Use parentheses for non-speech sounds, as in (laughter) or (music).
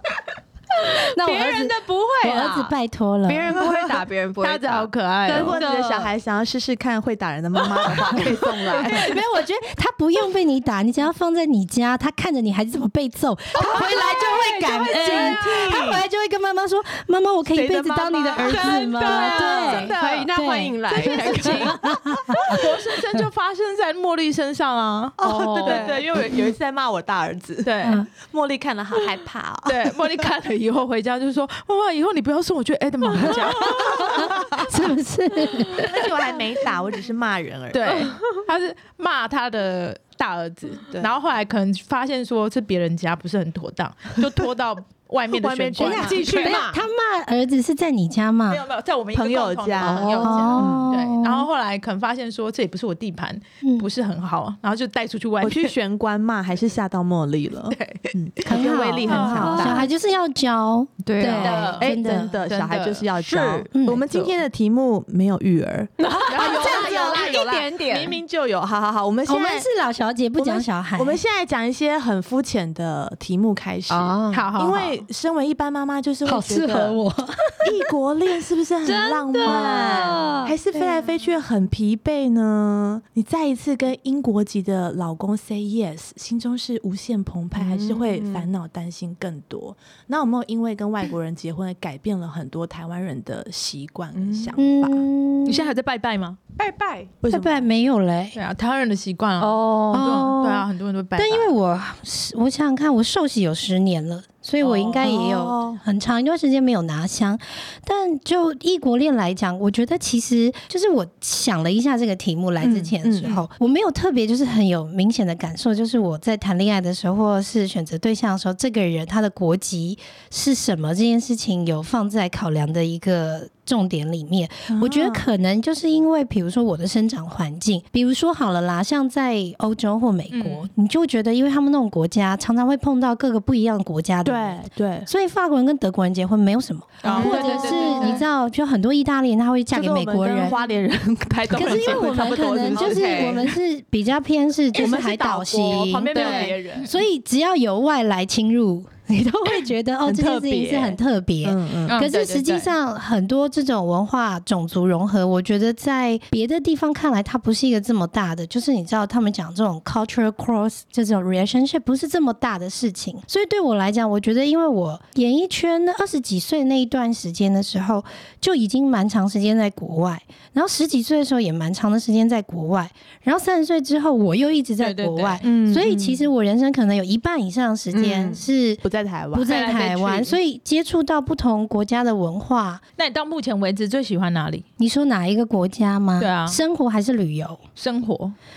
那我别儿人子的不会我儿啦，子拜托了，别人不会打，别人不大会家好打。可爱如哦、果你的小孩想要试试看会打人的妈妈的话，可以送来。没有，我觉得他不用被你打，你只要放在你家，他看着你孩子怎么被揍，他回来就会感恩，他回来就会跟妈妈说：“妈妈，我可以一辈子当你的儿子吗？”真对，的可以，那对欢迎来。 (laughs) 活生生就发生在茉莉身上啊！哦对对对，因为有一次在骂我大儿子，对嗯茉莉看了好害怕哦。 (laughs) 对，茉莉看了以后回家就说：“妈妈，以后你不要送我去 Ed 妈妈家。 (laughs) 是不是？而且我还没打，我只是骂人而”已。对，她是骂她的大儿子，对然后后来可能发现说是别人家不是很妥当，就拖到外面的外面玄去关骂继续没有骂。他骂儿子是在你家骂没，有没有，在我们一个朋友共同的家朋友家。哦对，然后后来可能发现说这也不是我地盘，嗯不是很好，然后就带出去外我去面。玄关骂，还是吓到茉莉了。对，嗯，我很觉得好，威力很强小大。孩就是要教，对啊对，哎，真真的。的，真的小孩就是要教是。嗯我们今天的题目没有育儿，然后有 (laughs) 啦有啦有一啦，点点，明明就有。好好好，我们我现们在是老小姐，不讲小孩。我们现在讲一些很肤浅的题目开始。啊，哦好好，因为身为一般妈妈，就是会嗯好觉适合得我，异国恋是不是很浪漫？还是飞来飞去很疲惫呢？你再一次跟英国籍的老公 say yes，心中是无限澎湃，还是会烦恼担心更多？那有没有因为跟外国人结婚，改变了很多台湾人的习惯跟想法？嗯你现在还在拜拜吗？拜拜为拜什么？拜没有嘞，对啊，台湾人的习惯啊，哦。哦对对啊，很多人都拜拜。但因为我是我想想看，我寿喜有十年了，所以我应该也有哦很长一段时间没有拿香。但就异国恋来讲，我觉得其实就是我想了一下这个题目来嗯之前的时候，我没有特别就是很有明显的感受，就是我在谈恋爱的时候，或是选择对象的时候，这个人他的国籍是什么这件事情有放在考量的一个。重点里面。我觉得可能就是因为，比如说我的生长环境，比如说好了啦，像在欧洲或美国，嗯你就觉得，因为他们那种国家常常会碰到各个不一样国家的人，对对，所以法国人跟德国人结婚没有什么，哦或对者对对是对对你知道，就很多意大利人他会嫁就给跟我们美国跟人。花莲 (laughs) 人、台东可人是因结为我婚差们不可多，能就是是不是我们是比较偏是就是海岛型，旁边没有对别人，所以只要有外来侵入，你都会觉得 (laughs) 哦，很这特件事情别是很特别。嗯嗯，嗯可对是对实际对上，很多这种文化种族融合，我觉得在别的地方看来，它不是一个这么大的，就是你知道他们讲这种 cultural cross 这种 relationship 不是这么大的事情。所以对我来讲，我觉得因为我演艺圈二十几岁那一段时间的时候，就已经蛮长时间在国外，然后十几岁的时候也蛮长的时间在国外，然后三十岁之后我又一直对在对国对外，嗯所以其实我人生可能有一半以上的时间嗯是不在台湾不，飞来在飞台湾，去所以接触到不同国家的文化。那你到目前为止最喜欢哪里？你说哪一个国家吗？对啊生活还是旅游？生活